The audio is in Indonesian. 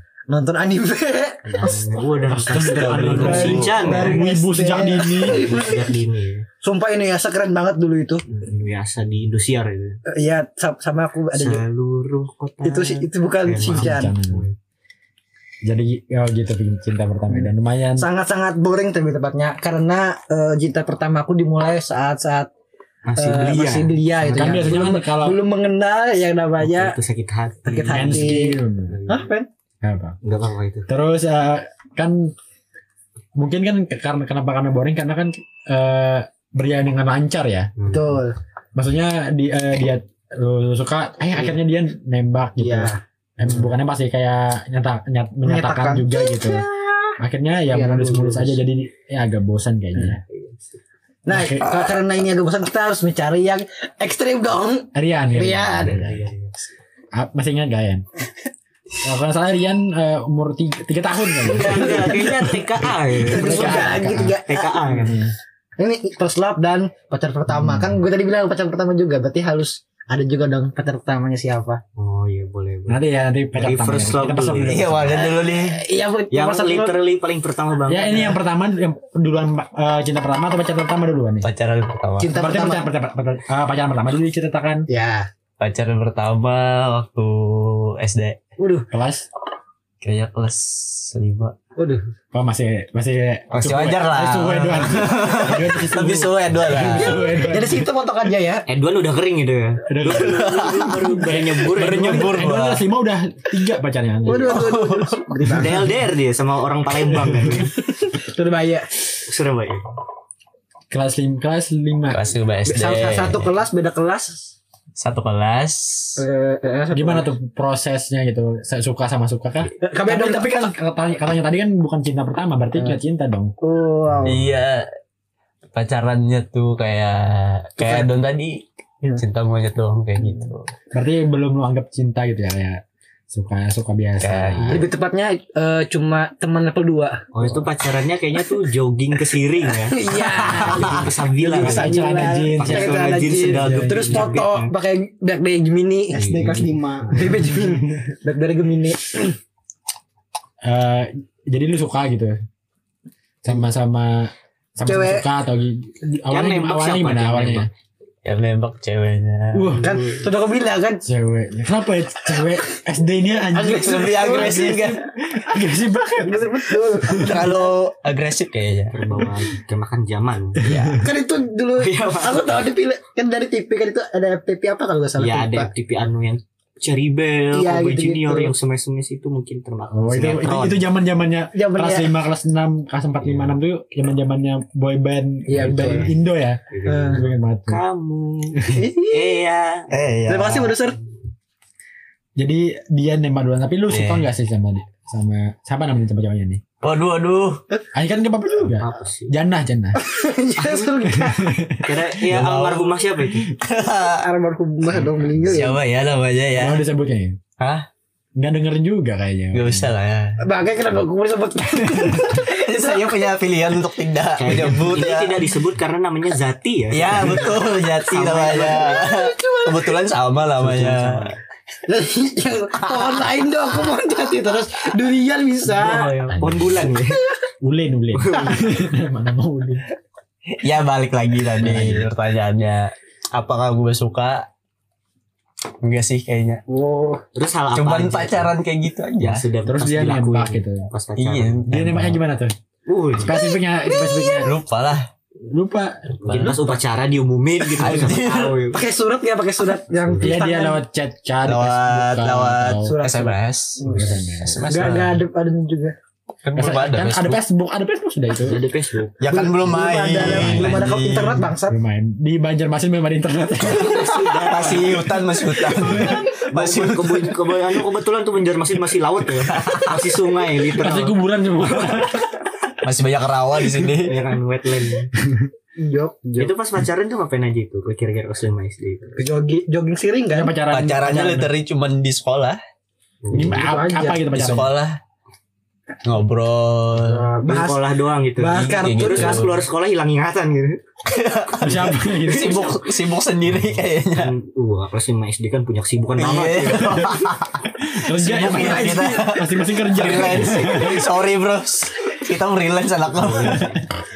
nonton anime. Ya Wah, dan Astaga. Shinchan. Dari wibu sejak dini. Sejak dini. Sumpah ini ya sekeren banget dulu itu. Biasa di Indosiar itu. Eh, Iya, sa- sama aku ada juga. Seluruh kota. Itu sih itu kan bukan Emang. Shinchan. Jadi oh gitu bikin cinta pertama Hmm. dan lumayan Sangat-sangat boring tapi tepatnya karena eh, cinta pertamaku dimulai saat-saat masih belia, masih belia gitu Kan ya. biasanya belum, kan kalau belum mengenal yang namanya itu sakit hati sakit hati. Men's game. Hah, Pen? Nggak apa. nggak apa-apa itu Ya, Terus eh, kan mungkin kan ke- karena kenapa karena boring karena kan eh berjalan dengan lancar ya. Betul. Maksudnya di, eh, dia lu suka eh akhirnya dia nembak gitu. Iya. Eh, bukan nembak sih kayak nyata, nyat- menyatakan Menyatakan. juga gitu. Akhirnya ya Iya, mulus-mulus mulus. aja jadi ya agak bosan kayaknya. Nah, Oke. k- karena ini agak bosan kita harus mencari yang ekstrim dong. Rian ya. Rian. Masih ingat gak Rian? Nah, kalau nggak salah Rian eh, umur tiga, tiga tahun kan. ya? Enggak, kayaknya TKA ya. Bersukaan TKA. gitu ya. TKA kan. Ini first love dan pacar pertama. Hmm. Kan gue tadi bilang pacar pertama juga, berarti harus ada juga dong pacar pertamanya siapa? Oh iya boleh boleh. Nanti ya nanti pacar Jadi pertama first ya. love Kita pas dulu. dulu. Iya, wadah dulu nih. Iya, Bu. Yang Nomor satu dulu. literally paling pertama banget. Ya ini yang pertama yang duluan eh, cinta pertama atau pacar pertama duluan nih? Pacaran pertama. cinta Berarti pertama. pacaran, pacaran, pacaran, eh, pacaran pertama dulu diceritakan Ya. Pacaran pertama waktu SD. Waduh, kelas Kayaknya kelas lima. waduh. oh, masih masih Masih cukup, ya? wajar lah. masih suwe doang. Dua masih suwe. Lebih suwe dua lah. Masih suwe doang. Jadi situ potong aja ya. Edwan udah kering gitu ya. Udah Lu baru baru baru nyebur. ya, Baru Edwan. nyebur Edward gua. kelas lima udah tiga pacarnya. Waduh, waduh, waduh. Udah LDR dia sama orang Palembang kan. Itu udah bahaya. Surabaya. Kelas lima kelas lima. Kelas lima SD. Satu, satu kelas beda kelas. Satu kelas. Eh, eh, satu Gimana tuh prosesnya gitu? Saya Suka sama suka kah? Eh, Kami Tapi, ada tapi kan katanya, katanya tadi kan bukan cinta pertama, berarti nggak cinta dong. Wow. Iya. Pacarannya tuh kayak kayak Don tadi. Iya. Cinta monyet doang kayak gitu. Berarti belum lu anggap cinta gitu ya kayak suka suka biasa. Kayak iya. Lebih tepatnya eh, cuma teman level 2. Oh itu pacarannya kayaknya tuh jogging ke Siring ya. Iya. Jogging ke Sambilan. Jogging ke ya. Sambilan. celana jeans, Pakai pakai celana jeans, celana jeans. sedang Terus foto pakai back dari Gemini. SD kelas 5. BB Gemini. Back dari Gemini. Eh, jadi lu suka gitu sama-sama sama-sama Cewek. suka atau gi- awalnya Yang nembak awalnya siapa? gimana Yang awalnya nembak. Ya nembak ceweknya. wah Kan sudah aku bilang kan cewek kenapa ya cewek SD nya ya, anjing Agresif, lebih agresif kan. agresif banget betul. Terlalu agresif kayaknya. Terbawa kemakan zaman. Kan itu dulu Iya, Pak. aku tahu dipilih kan dari TV kan itu ada FTP apa kalau nggak salah Ya lupa. ada FTP anu yang Cherry Bell, Iya, Kobe gitu-gitu. Junior yang semes-semes itu mungkin termasuk oh itu itu, itu zaman zamannya Zamannya- kelas lima kelas enam kelas empat lima enam tuh zaman zamannya boy band Iya, boy band betul. Indo ya Eh. Gue ingat banget. kamu. Iya. Eh, Terima kasih produser. jadi dia nembak duluan tapi lu suka Iya. nggak sih sama dia sama siapa namanya sama ceweknya nih Waduh, waduh. Ayo kan dia bapak juga Apa sih? Jannah Jannah Ya surga. Kira ya Gak mau. almarhumah siapa itu? Almarhumah dong meninggal ya. Siapa ya namanya ya? mau disebut kayaknya Hah? nggak dengerin juga kayaknya Gak usah lah. ya. Bagai kenapa gue sebut Saya punya pilihan untuk tidak Kayaknya menyebut Ini ya. tidak disebut karena namanya Zati ya. Ya betul Jati Sama namanya. Kebetulan sama namanya. Sama. Yang pohon lain dong aku mau jati terus durian bisa Pohon bulan ya. Ulin Ulin mana mau Ulin Ya balik lagi tadi pertanyaannya. Apakah gue suka? Enggak sih kayaknya. wow Terus hal apa? Cuman aja pacaran kayak gitu tuh aja. yang sudah Terus pas dia dilakuin nembak gitu. Pas pacaran. Iya. dia nembaknya gimana tuh Uh, spesifiknya spesifiknya Lupa lah. lupa mungkin pas upacara diumumin gitu. Siapa Anjir. tahu ya. pakai surat ya pakai surat yang Iya, dia dia tangan. lewat chat chat Iya. Lewat lewat Surat- SMS. SMS. SMS. Gak, gak lah. ada ada juga Kan belum ada. kan ada Facebook. Facebook ada Facebook sudah itu Ada Facebook. Ya kan belum main. ada, belum ada anjing. internet bangsat lumayan di Banjarmasin memang ada internet Masih hutan, masih hutan. Masih Masih hutan. kebun kebun anu kebetulan tuh Banjar masih masih laut ya. Masih sungai pasti literal. kuburan semua Masih banyak rawa di sini. Ya kan wetland. jog jog Itu pas pacaran tuh ngapain aja itu? Kira-kira kelas lima SD itu. jogging jogging siring Ada kan pacaran Pacarannya literally cuman di sekolah. Gimana? Gitu aja. apa gitu Di pacaran sekolah. Ngobrol. Nah, Di bahas sekolah doang gitu. bahas Iya, kartu gitu. Terus pas keluar sekolah hilang ingatan gitu. siapa gitu Sibuk sibuk sendiri kayaknya. Kan, Wah, kelas lima SD kan punya kesibukan banget. Iya. kerja ya Sibuk ya, kita. masing-masing kerja freelance. Sorry bros. Kita freelance anak lo.